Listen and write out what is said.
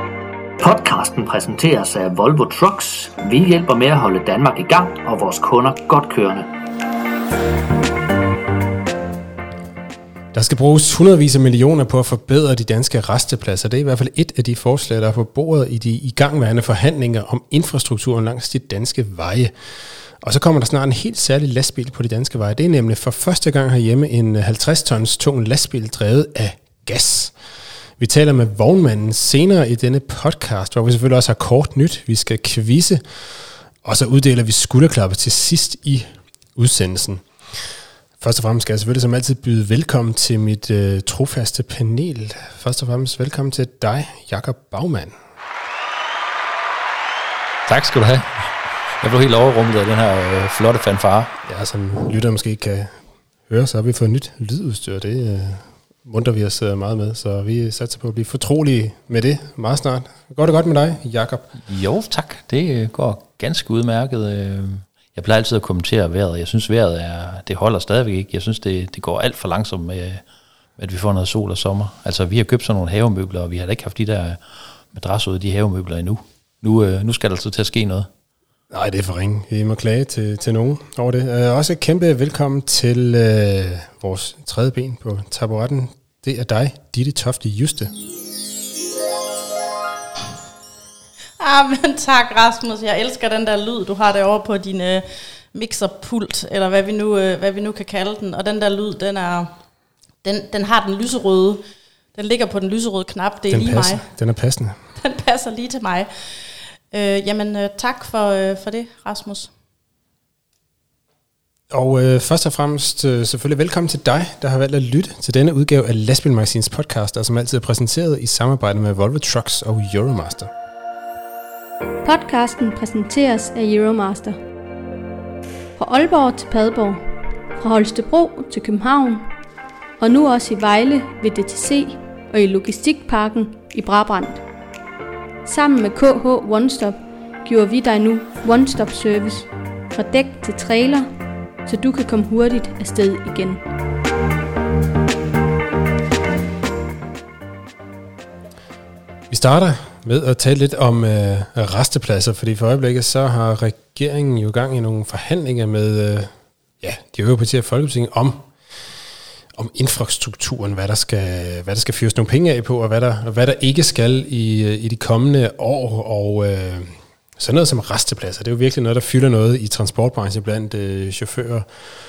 Podcasten præsenteres af Volvo Trucks. Vi hjælper med at holde Danmark i gang og vores kunder godt kørende. Der skal bruges hundredvis af millioner på at forbedre de danske restepladser. Det er i hvert fald et af de forslag, der er på bordet i de igangværende forhandlinger om infrastrukturen langs de danske veje. Og så kommer der snart en helt særlig lastbil på de danske veje. Det er nemlig for første gang herhjemme en øh, 50 tons tung lastbil drevet af gas. Vi taler med vognmanden senere i denne podcast, hvor vi selvfølgelig også har kort nyt. Vi skal quizze, og så uddeler vi skulderklapper til sidst i udsendelsen. Først og fremmest skal jeg selvfølgelig som altid byde velkommen til mit øh, trofaste panel. Først og fremmest velkommen til dig, Jakob Bagmann. Tak skal du have. Jeg blev helt overrumlet af den her øh, flotte fanfare. Ja, som lytter måske ikke kan høre, så har vi fået nyt lydudstyr. Det øh, munter vi os øh, meget med, så vi satser på at blive fortrolige med det meget snart. Går det godt med dig, Jakob? Jo, tak. Det øh, går ganske udmærket. Øh, jeg plejer altid at kommentere vejret. Jeg synes, vejret er, det holder stadigvæk ikke. Jeg synes, det, det går alt for langsomt med, at vi får noget sol og sommer. Altså, vi har købt sådan nogle havemøbler, og vi har da ikke haft de der madrasser ud af de havemøbler endnu. Nu, øh, nu skal der altså til at ske noget. Nej, det er for ringe. Vi må klage til, til nogen over det. Uh, også et kæmpe velkommen til uh, vores tredje ben på taburetten. Det er dig, Ditte Tofte Juste. Ah, men tak Rasmus. Jeg elsker den der lyd, du har derovre på din uh, mixerpult, eller hvad vi, nu, uh, hvad vi nu kan kalde den. Og den der lyd, den, er, den, den har den lyserøde. Den ligger på den lyserøde knap. Det er den lige passer. mig. Den er passende. Den passer lige til mig. Øh, jamen, øh, tak for, øh, for det, Rasmus. Og øh, først og fremmest øh, selvfølgelig velkommen til dig, der har valgt at lytte til denne udgave af Lastbil Magazines podcast, der som altid er præsenteret i samarbejde med Volvo Trucks og Euromaster. Podcasten præsenteres af Euromaster. Fra Aalborg til Padborg, fra Holstebro til København, og nu også i Vejle ved DTC og i Logistikparken i Brabrand. Sammen med KH One Stop giver vi dig nu One Stop Service fra dæk til trailer, så du kan komme hurtigt afsted igen. Vi starter med at tale lidt om øh, restepladser, fordi for øjeblikket så har regeringen jo gang i nogle forhandlinger med øh, ja, de øvrige partier i Folketinget om, om infrastrukturen, hvad der skal, hvad der skal fyres nogle penge af på, og hvad der, hvad der ikke skal i, øh, i de kommende år. Og øh, sådan noget som restepladser, det er jo virkelig noget, der fylder noget i transportbranchen blandt øh, chauffører